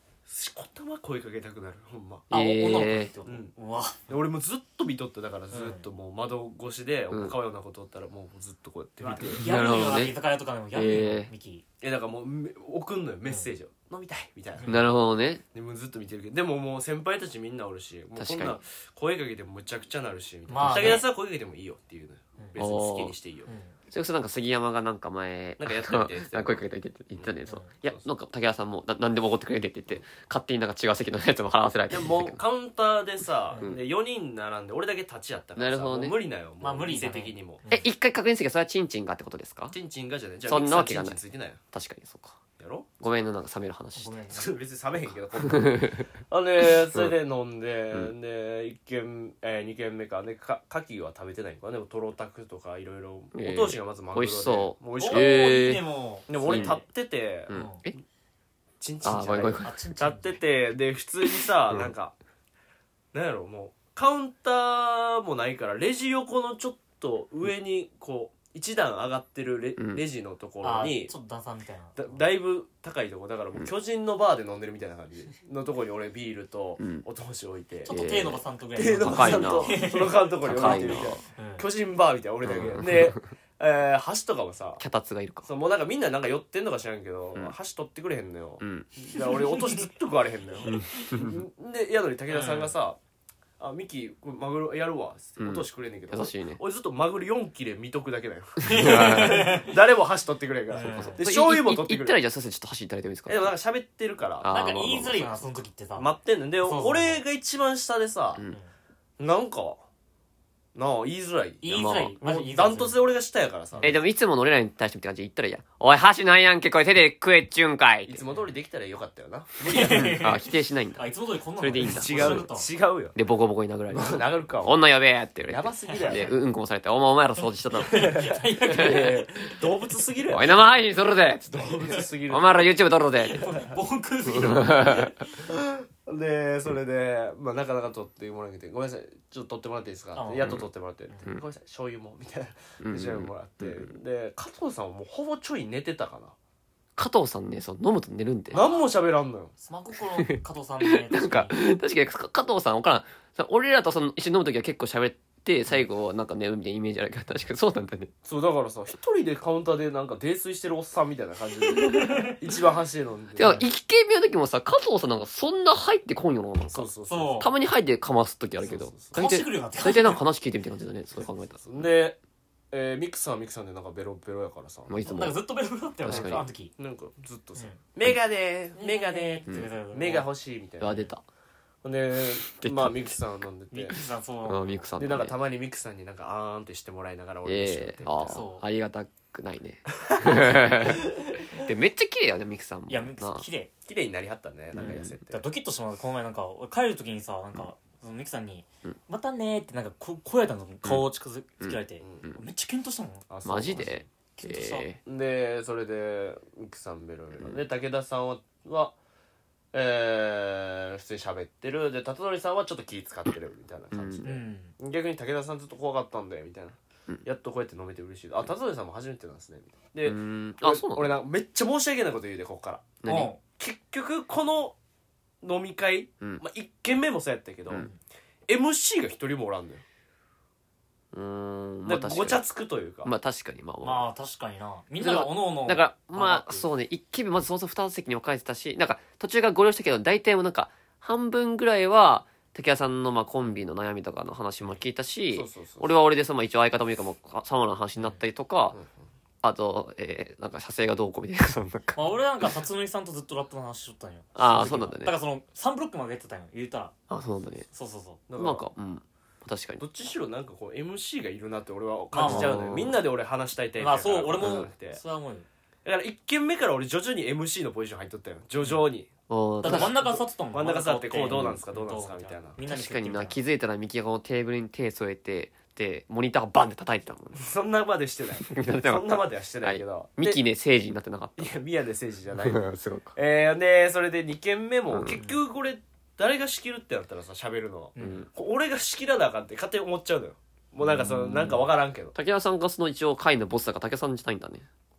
しこたま声かけたくなるほんまあ、えー女の子ってこと、うんうわで俺もずっと見とってだからずっともう窓越しでうんかわいようなことおったらもうずっとこうやって見て、やなるるほよどなね居酒屋とかでもやるよえーミキえだからもうめ送んのよメッセージを、飲みたいみたいななるほどねでもうずっと見てるけどでももう先輩たちみんなおるしもうこん確かなに声かけてもむちゃくちゃなるしみたいな、まあね武田さんは声かけてもいいよっていうのよう別に好きにしていいよ、うんそれこそなんか杉山がなんか前なんかやっといてって あ声かけてって言ってたねうんそううんいやなんか武田さんもな何でも奢ってくれてって言って勝手になんか違う席のやつも払わせられてでるんもだもけうどカウンターでさ、うんで4人並んで俺だけ立ちやったからなさるほどもねう無理なよもう、まあ無理だ店ね的にもうんえ一回確認するけどそれはチンチンがってことですかチンチンがじゃねじゃあそんなわけがないミキさんチンチンついてないよ確かにそうかやろごめんななんか冷める話しごてめ ん別に冷めへん けどこんなんあでそれで飲んで、うで1軒、えー、2軒目かでか牡蠣は食べてないんかなでもとろたくとかいろいろえーお通しがまずマグロで美味しそうもう美味しおかーったえーいいねもうでも俺立ってて、うんうんえチンチンあじゃごなめいんごめんごめんあちんち立んっててで普通にさ、うんなんかなんやろもうカウンターもないからレジ横のちょっと上にこう一段上がってるレ,、うんレジのところあにちょっとダサみたいなだだいぶ高いとこだからもう巨人のバーで飲んでるみたいな感じのところに俺ビールとうんお通し置いてちょっと手伸ばさんとぐらい手伸ばさんと高いその間のところに置高いいてるなみたいなうん巨人バーみたいな俺だけ、で、えー箸とかもさキャタツがいるかそうもうなんかみんななんか寄ってんのか知らんけど、うん箸取ってくれへんのよ、うんいや俺お年ずっと食われへんのよで宿に武田さんがさ「あミキこれマグロやるわ」っつってうんお年くれんねんけど、優しいね俺ずっとマグロ4切れ見とくだけだよ 誰も箸取ってくれんから、そうかそうで醤油も取っていいく行ったられんじゃあすいませんちょっと走っていただいてもいいですかえでもなんか喋ってるからあなんか言いづらいよなその時ってさ待ってんのでそうそうそう俺が一番下でさ、なんかなあ言いづらい言いづらいもマジう言いづらダいントツで俺が下やからさえでもいつもの俺らに対してみたいな感じで言ったらいいやおい箸なんやんけこれ手で食えっちゅうんかいっいてつも通りできたらよかったよな あ否定しないんだあいつも通りこんなのそれでいいん違だう面白かったわ違うよでボコボコに殴 られる流れるかお女やべえって言わやればすぎだてでよううんこもされてお前お前ら掃除してたの最悪えー動物すぎるやおろ い生配信するぜつって動物すぎるお前ら YouTube 撮るぜ暴君すぎるでそれで、まあ、なかなか取ってもらえなくて「ごめんなさいちょっと取ってもらっていいですか?」あやっと取ってもらって」ごめんなさい醤油も」みたいなで醤油もらってで加藤さんはもうほぼちょい寝てたかな加藤さんねそう飲むと寝るんでな何も喋らんのよスマココの加藤さんみたいなんか確かにか加藤さんわからんさ俺らとその一緒に飲む時は結構喋って最後なんか寝るみたいなイメージあるけど確かにそうなんだねそうだからさ一人でカウンターでなんか泥酔してるおっさんみたいな感じ で一番端で飲んででも一軒目の時もさ加藤さんなんかそんな入ってこんよななんかそうそうそそうたまに入ってかます時あるけどそうそうか大まし体てくるよなって大体なんか話聞いてみたいな感じだねそう考えたらうで、えーミクさんはミクさんでなんかベロベロやからさもういつもなんかずっとベロベロだったよね確かにあの時なんかずっとさうん「メガネメガネうん目が欲しい」みたいなあ出たほんで出たまあミクさんは飲んでミてッキーさんそううんミクさんでとなねんかたまにミクさんになんかあーんってしてもらいながら俺も一緒にやっえてえみたいなあそあうありがたくない ねでめっちゃ綺麗よねミクさんもいやミッキーさなん綺麗綺麗になりはったねなんか痩せだからてドキッとしてもらったこの前なんか俺帰る時にさなんかそのミキさんに「またね」ってなんかこ声やったの顔を近づけられてうんめっちゃキュンとしたもんあそうマジでキュンとしたえでそれでミクさんベロベロで武田さんははえー普通に喋ってるで辰徳さんはちょっと気使ってるみたいな感じうでん逆に武田さんずっと怖かったんでみたいなうんやっとこうやって飲めて嬉しいあ辰徳さんも初めてなんですねみたいなえでうーん俺あそうな俺のなめっちゃ申し訳ないこと言うでこっから何結局この飲み会、うんまあ、1軒目もそうやったけど、うん MC が一人もおらんのよ、うーんなまあんか確ごちかゃにつくというか、まあ確かにまあまあまあ確かになみんながおのおのだから頑張っまあてそうね一気にまずそもそも2席に分かれてたしなんか途中からご了承したけど大体もうなんか半分ぐらいは竹谷さんのまあコンビの悩みとかの話も聞いたしそうそうそう俺は俺でそのまあ一応相方もいいかもサマの話になったりとか、うんうんあと、えー、なんか写生がどうこうみたいなそのなんかまあ俺なんか辰徳さんとずっとラップの話しとったんよああそうなんだねだからその3ブロックまでやってたんよ言うたらあそうなんだねそうそうそうだから なんかうん確かにどっちにしろなんかこう MC がいるなって俺は感じちゃうのあよーみんなで俺話したいタイプまやあからそう俺うもんだそれは思うよから1軒目から俺徐々に MC のポジション入っとったよ徐々におーだって確真かん中座ってたもん真ん中座ってこうどうなんすかんどうなんすかみたいなみんなに確かにな聞いて気づいたらミキがこのテーブルに手添えてってモニターがバンって叩いてたもんねそんなまでしてない見られてなかったそんなまではしてないけど、ミキでね政治になってなかっいや宮根誠司じゃないたすごくえー、でそれで2件目も、うん結局これ誰が仕切るってなったらさ喋るの、うんこ俺が仕切らなあかんって勝手に思っちゃうのよもうなんかその、なんか分からんけど武田さんがその一応会のボスだから武田さんじゃないんだね